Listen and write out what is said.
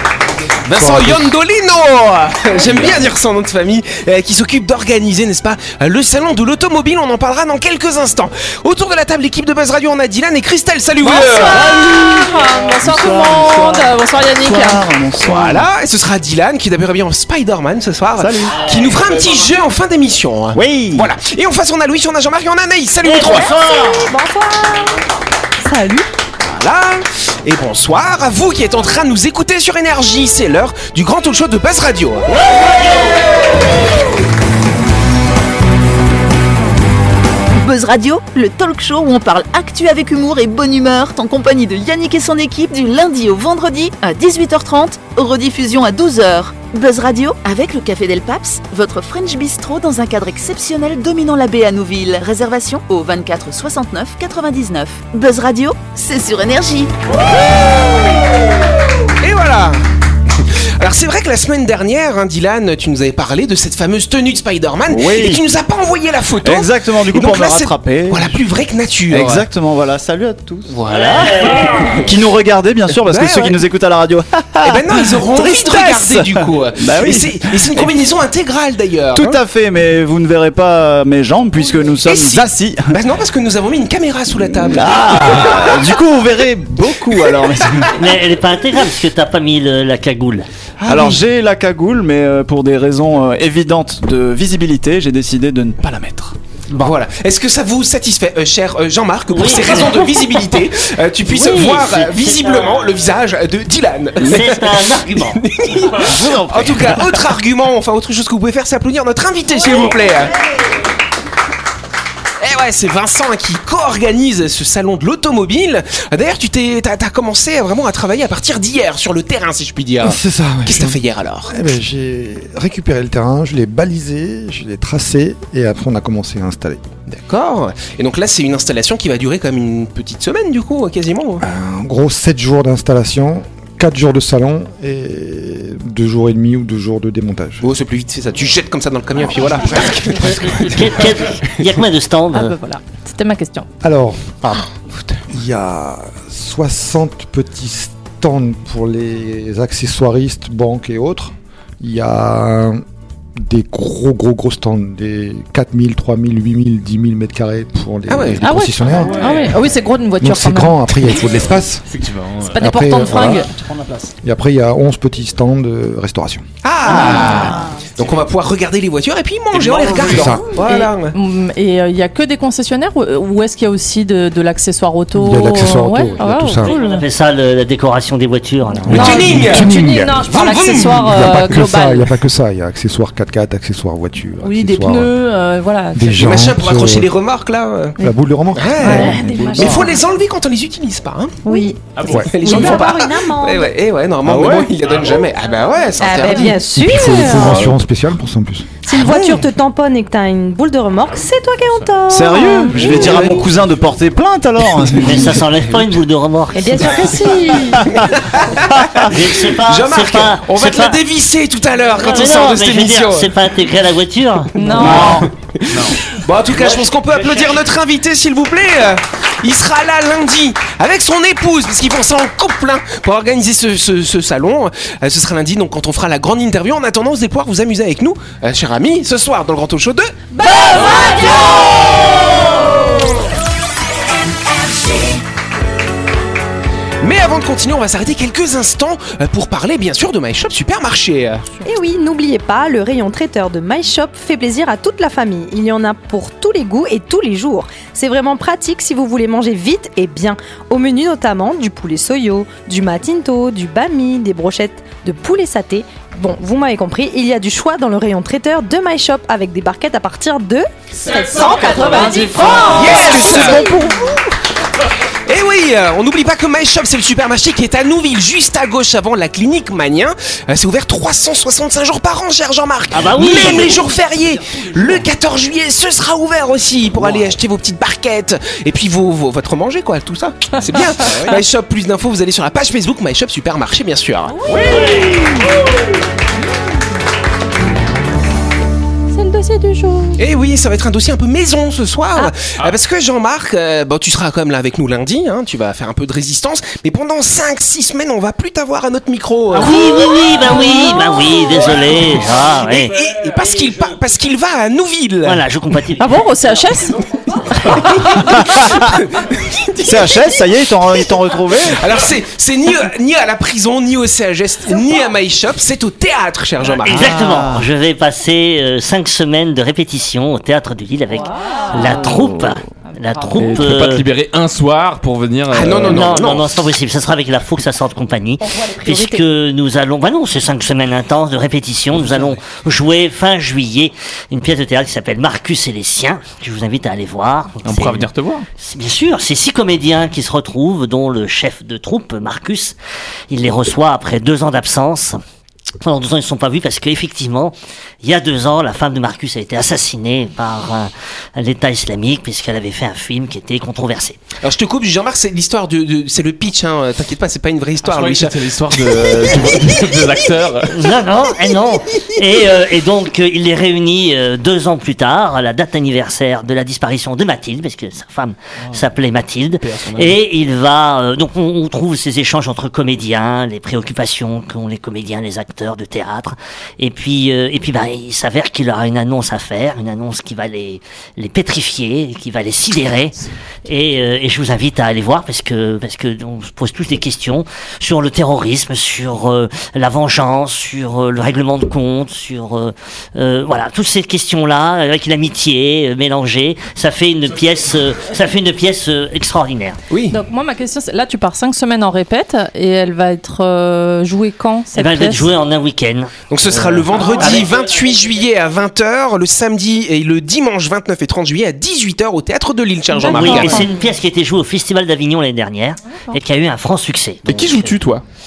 Vincent Yondolino J'aime bien dire son nom de famille, euh, qui s'occupe d'organiser, n'est-ce pas, euh, le salon de l'automobile. On en parlera dans quelques instants. Autour de la table, l'équipe de Buzz Radio, on a Dylan et Christelle. Salut vous deux. Bonsoir, Ah, bonsoir tout le monde, bonsoir, Yannick. Bonsoir. Bonsoir. Voilà, et ce sera Dylan qui d'abord bien en Spider-Man ce soir, Salut. qui nous fera un petit jeu en fin d'émission. hein. Oui. Voilà. Et en face, on a Louis, on a Jean-Marc et on a Anaïs. Salut les trois. Salut. Voilà. Et bonsoir à vous qui êtes en train de nous écouter sur Énergie. C'est l'heure du grand talk show de Buzz Radio. Buzz Radio, le talk show où on parle actu avec humour et bonne humeur, en compagnie de Yannick et son équipe du lundi au vendredi à 18h30, rediffusion à 12h. Buzz Radio, avec le Café Del Paps, votre French Bistro dans un cadre exceptionnel dominant la baie à Nouville. Réservation au 24 69 99. Buzz Radio, c'est sur énergie. Et voilà alors c'est vrai que la semaine dernière, hein, Dylan, tu nous avais parlé de cette fameuse tenue de Spider-Man Oui. et tu nous as pas envoyé la photo. Exactement, du Et coup, donc pour me là, c'est- rattraper. Voilà, plus vrai que nature. Exactement, voilà. Salut à tous. Voilà. Qui nous regardaient, bien sûr, parce que Ouais, ceux ouais. qui nous écoutent à la radio. Et ben non, ils auront envie de Tristesse. regarder du coup. Bah oui. Et c'est et c'est une combinaison intégrale d'ailleurs. Tout hein. à fait, mais vous ne verrez pas mes jambes puisque nous sommes si. assis. Bah non, parce que nous avons mis une caméra sous la table. Ah, du coup, vous verrez beaucoup alors. Mais elle est pas intégrale parce que t'as pas mis le- la cagoule. Ah alors, oui. j'ai la cagoule, mais euh, pour des raisons euh, évidentes de visibilité, j'ai décidé de ne pas la mettre. Bon, voilà. Est-ce que ça vous satisfait, euh, cher euh, Jean-Marc, pour Oui. ces raisons de visibilité, euh, tu puisses Oui, voir c'est- euh, c'est visiblement un- le visage de Dylan C'est un argument. En tout cas, autre argument, enfin autre chose que vous pouvez faire, c'est applaudir notre invité, s'il vous plaît. Eh ouais, c'est Vincent qui co-organise ce salon de l'automobile. D'ailleurs, tu t'es, t'as, t'as commencé à vraiment à travailler à partir d'hier sur le terrain, si je puis dire. C'est ça, ouais. Qu'est-ce que t'as fait hier alors Eh ben, J'ai récupéré le terrain, je l'ai balisé, je l'ai tracé et après on a commencé à installer. D'accord. Et donc là, c'est une installation qui va durer comme une petite semaine, du coup, quasiment. En gros, 7 jours d'installation, 4 jours de salon et 2 jours et demi ou 2 jours de démontage. Oh, c'est plus vite, c'est ça. Tu jettes comme ça dans le camion, puis voilà. Il y a combien de stands euh Ah bah voilà, c'était ma question. Alors, ah, il y a 60 petits stands pour les accessoiristes, banques et autres. Il y a des gros, gros, gros stands, des 4000, 3000, 8000, 10 000 mètres carrés pour les, Ah ouais. les Ah ouais. concessionnaires. Ah oui, ah oui c'est gros une voiture Donc c'est quand même. grand, après il y a- il faut de l'espace. C'est pas des Après, portants de euh, fringues. voilà. Et après, il y a 11 petits stands de restauration. Ah Donc on va pouvoir regarder les voitures et puis manger en les C'est ça. regardant. Voilà. Mm, Et euh, il y a que des concessionnaires ou, euh, ou est-ce qu'il y a aussi de, de l'accessoire auto Il y a de l'accessoire auto, Ouais, il y a ah, tout ouais, ça. cool. On appelle ça le- la décoration des voitures. là. Le Non, tuning. le Tuning. non, je parle Vroom, vroom. accessoire Il n'y a euh, pas que ça, il n'y global. a pas que ça. Il y a accessoires 4x4, accessoires voiture. Oui, des accessoires, pneus, euh, voilà. Des Les gens. machins pour accrocher les remorques là. euh, La boule de remorque Ouais. Des Ah. Mais machins. il faut les enlever quand on les utilise pas. Hein. Oui. Ouais. Les gens Il ne va font pas. avoir une amende. Ouais, ouais, eh ouais, normalement, Ah mais ouais bon, ils la donnent jamais. Ah bah ouais, c'est Ah bah, interdit. bien Et sûr. puis, il faut, il faut une assurance spéciale pour ça en plus. Si une Ah ouais. voiture te tamponne et que t'as une boule de remorque, c'est toi qui as en tort. Sérieux Je vais dire à mon cousin de porter plainte alors. Mais ça s'enlève pas une boule de remorque. Et bien sûr que si. Mais C'est pas. Jean-Marc, c'est pas- on va c'est te la pas- dévisser tout à l'heure quand Non, on mais sort non, de mais cette je veux dire, émission. C'est pas intégré à la voiture. Non, Bon, en tout cas, je pense qu'on peut applaudir notre invité, s'il vous plaît. Euh, Il sera là lundi avec son épouse, parce qu'ils font ça en couple hein, pour organiser ce, ce- ce salon. Euh, ce sera lundi, donc quand on fera la grande interview. En attendant, vous allez pouvoir vous amuser avec nous, euh, chers amis, ce soir dans le Grand Talk Show 2. Mais avant de continuer, on va s'arrêter quelques instants euh, pour parler, bien sûr, de My Shop Supermarché. Et oui, n'oubliez pas, le rayon traiteur de MyShop fait plaisir à toute la famille. Il y en a pour tous les goûts et tous les jours. C'est vraiment pratique si vous voulez manger vite et bien. Au menu notamment du poulet soyo, du matinto, du bami, des brochettes de poulet saté. Bon, vous m'avez compris, il y a du choix dans le rayon traiteur de MyShop avec des barquettes à partir de 790 francs. Yes Et oui, euh, on n'oublie pas que My Shop, c'est le supermarché qui est à Nouville, juste à gauche avant la clinique Magnien. Euh, C'est ouvert 365 jours par an, cher Jean-Marc. Ah bah oui. Même les jours fériés. Le 14 juillet, ce sera ouvert aussi pour aller acheter vos petites barquettes et puis vos, vos- votre manger, quoi, tout ça. C'est bien. Ah My Shop, plus d'infos, vous allez sur la page Facebook My Shop Supermarché, bien sûr. C'est le dossier du jour. Eh oui, ça va être un dossier un peu maison ce Ah. soir. Euh, Parce que Jean-Marc, euh, bon, tu seras quand même là avec nous lundi, hein, tu vas faire un peu de résistance, mais pendant 5-6 semaines, on va plus t'avoir à notre micro. euh. Ah Oui, oui, oui, bah oui, bah oui, désolé. Ah, Et, ouais. et- et parce qu'il par- parce qu'il va à Nouville. Voilà, je compatis. Ah bon, au CHS CHS, ça y est, ils t'ont ils t'ont retrouvé. Alors c'est c'est ni Ah. ni à la prison, ni au CHS, ni à My Shop, c'est au théâtre, cher Ah, Jean-Marc. Exactement. Je vais passer euh, cinq semaines de répétition au théâtre du Lille avec la troupe. La Et troupe. tu peux pas te euh, libérer un soir pour venir. Ah, non, non, euh, non, non. non, c'est pas possible. Ça sera avec la Fox, ça sort de compagnie. Puisque nous allons, bah non, c'est cinq semaines intenses de répétition. Nous allons jouer fin juillet une pièce de théâtre qui s'appelle Marcus et les siens, que je vous invite à aller voir. On C'est- pourra venir te voir. Ah, c'est- Bien sûr, c'est six comédiens qui se retrouvent, dont le chef de troupe, Marcus. Il les reçoit après deux ans d'absence. Pendant deux ans, ils ne se sont pas vus parce qu'effectivement, il y a deux ans, la femme de Marcus a été assassinée par euh, l'État islamique puisqu'elle avait fait un film qui était controversé. Alors je te coupe, Jean-Marc, c'est l'histoire du, du- c'est le pitch, hein, euh, t'inquiète pas, c'est pas une vraie Ah, histoire. Louis. c'est l'histoire de, des acteurs. Non, non, et non. Et, euh, et donc, euh, il les réunit euh, deux ans plus tard, à la date anniversaire de la disparition de Mathilde, parce que sa femme s'appelait Mathilde. Et il va. euh, donc, on, on trouve ces échanges entre comédiens, les préoccupations qu'ont les comédiens, les acteurs de théâtre. Et puis, euh, et puis bah, il s'avère qu'il aura une annonce à faire, une annonce qui va les, les pétrifier, qui va les sidérer. Et, euh, et je vous invite à aller voir parce que parce que on se pose tous des questions sur le terrorisme, sur euh, la vengeance, sur euh, le règlement de compte, sur euh, euh, voilà toutes ces questions là avec l'amitié euh, mélangée. Ça fait une pièce euh, ça fait une pièce euh, extraordinaire. Oui. Donc moi ma question c'est, là tu pars 5 semaines en répète et elle va être euh, jouée quand cette Eh ben, Elle va être pièce jouée en un week-end. Donc ce sera le vendredi 28 juillet à 20h, le samedi et le dimanche 29 et 30 juillet à 18h au théâtre de Lille, cher Jean-Marc. Oui, Marc. et c'est une pièce qui a été jouée au Festival d'Avignon l'année dernière et qui a eu un franc succès. Et qui Donc, joues-tu, toi